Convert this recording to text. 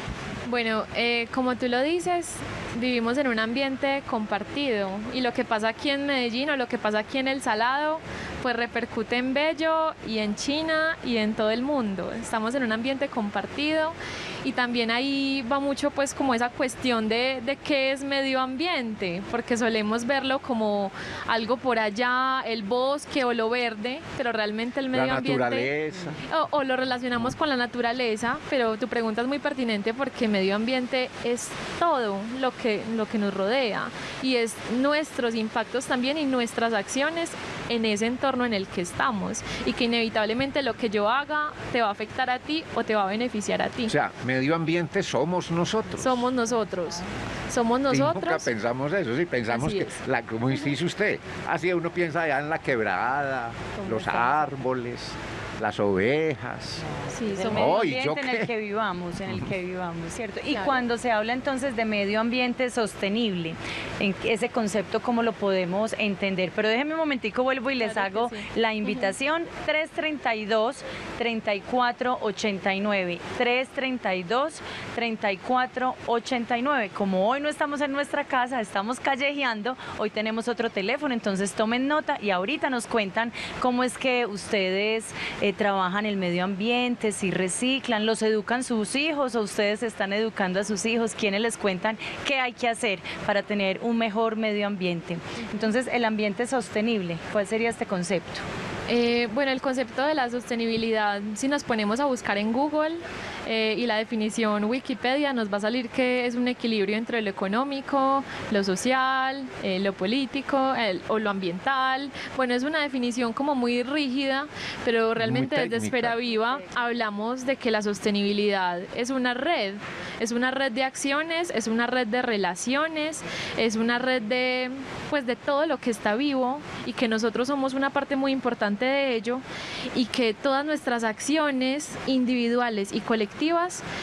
Bueno, eh, como tú lo dices, vivimos en un ambiente compartido y lo que pasa aquí en Medellín o lo que pasa aquí en El Salado, pues repercute en Bello y en China y en todo el mundo. Estamos en un ambiente compartido y también ahí va mucho pues como esa cuestión de, de qué es medio ambiente, porque solemos verlo como algo por allá, el bosque o lo verde, pero realmente el medio La ambiente... naturaleza. O, o lo relacionamos con la naturaleza, pero tu pregunta es muy pertinente porque medio ambiente es todo lo que, lo que nos rodea y es nuestros impactos también y nuestras acciones en ese entorno en el que estamos y que inevitablemente lo que yo haga te va a afectar a ti o te va a beneficiar a ti. O sea, medio ambiente somos nosotros. Somos nosotros. Somos Y nunca nosotros. pensamos eso, sí, pensamos Así que, es. la, como dice usted, así uno piensa allá en la quebrada, los árboles, las ovejas. Sí, el somos- medio Oh, ¿y yo ambiente en el que vivamos, en el que vivamos, ¿cierto? Y Claro. cuando se habla entonces de medio ambiente sostenible, en ese concepto cómo lo podemos entender. Pero déjenme un momentico, vuelvo y les Claro hago sí. la invitación 332 3489 332 3489. Como hoy no estamos en nuestra casa, estamos callejeando, hoy tenemos otro teléfono, entonces tomen nota y ahorita nos cuentan cómo es que ustedes eh, trabajan el medio ambiente, si reciclan, los educan sus hijos o ustedes están educando a sus hijos, quienes les cuentan qué hay que hacer para tener un mejor medio ambiente. Entonces, el ambiente sostenible, ¿cuál sería este concepto? Eh, bueno, el concepto de la sostenibilidad, si nos ponemos a buscar en Google eh, y la definición Wikipedia, nos va a salir que es un equilibrio entre lo económico, lo social, eh, lo político el- o lo ambiental. Bueno, es una definición como muy rígida, pero realmente desde. Esfera Viva hablamos de que la sostenibilidad es una red, es una red de acciones, es una red de relaciones, es una red de pues de todo lo que está vivo y que nosotros somos una parte muy importante de ello y que todas nuestras acciones individuales y colectivas